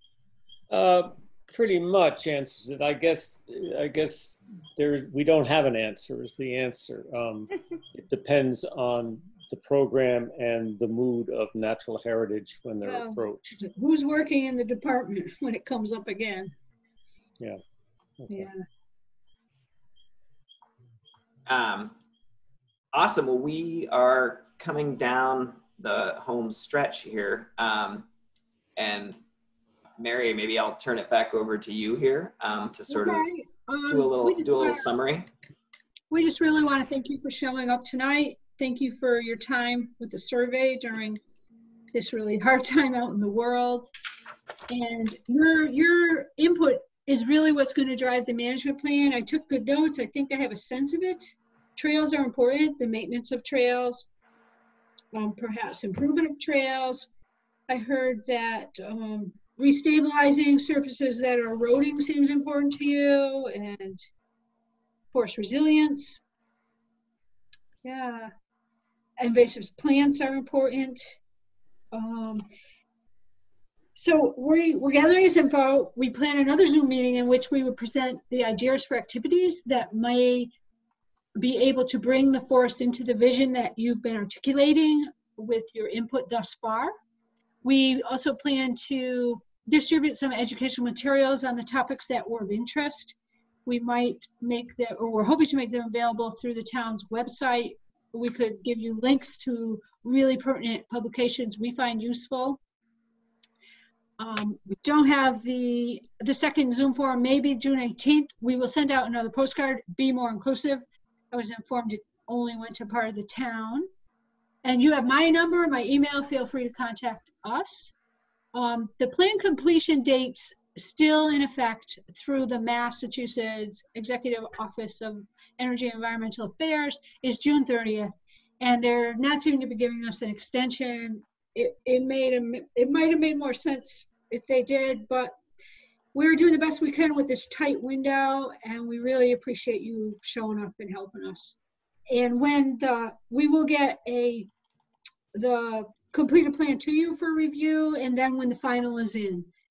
Uh, pretty much answers it. I guess, I guess there, we don't have an answer is the answer. Um, it depends on the program and the mood of natural heritage when they're Well, approached. Who's working in the department when it comes up again? Okay. Yeah. Um, awesome. Well, we are coming down the home stretch here. Um, and Mary, maybe I'll turn it back over to you here um, to sort of um, do a little do a little wanna- summary. We just really want to thank you for showing up tonight. Thank you for your time with the survey during this really hard time out in the world. And your your input is really what's going to drive the management plan. I took good notes. I think I have a sense of it. Trails are important, the maintenance of trails, um, perhaps improvement of trails. I heard that um, restabilizing surfaces that are eroding seems important to you and forest resilience. Yeah. Invasive plants are important. Um, so we, we're gathering this info. We plan another Zoom meeting in which we would present the ideas for activities that may be able to bring the forest into the vision that you've been articulating with your input thus far. We also plan to distribute some educational materials on the topics that were of interest. We might make that, or we're hoping to make them available through the town's website. We could give you links to really pertinent publications we find useful. Um, we don't have the the second Zoom forum, maybe June 18th. We will send out another postcard, be more inclusive. I was informed it only went to part of the town. And you have my number, my email, feel free to contact us. Um, the plan completion dates still in effect through the Massachusetts Executive Office of Energy and Environmental Affairs is June 30th. And they're not seeming to be giving us an extension. It, it made a, it might have made more sense if they did, but we're doing the best we can with this tight window and we really appreciate you showing up and helping us. And when the, we will get a, the completed plan to you for review and then when the final is in.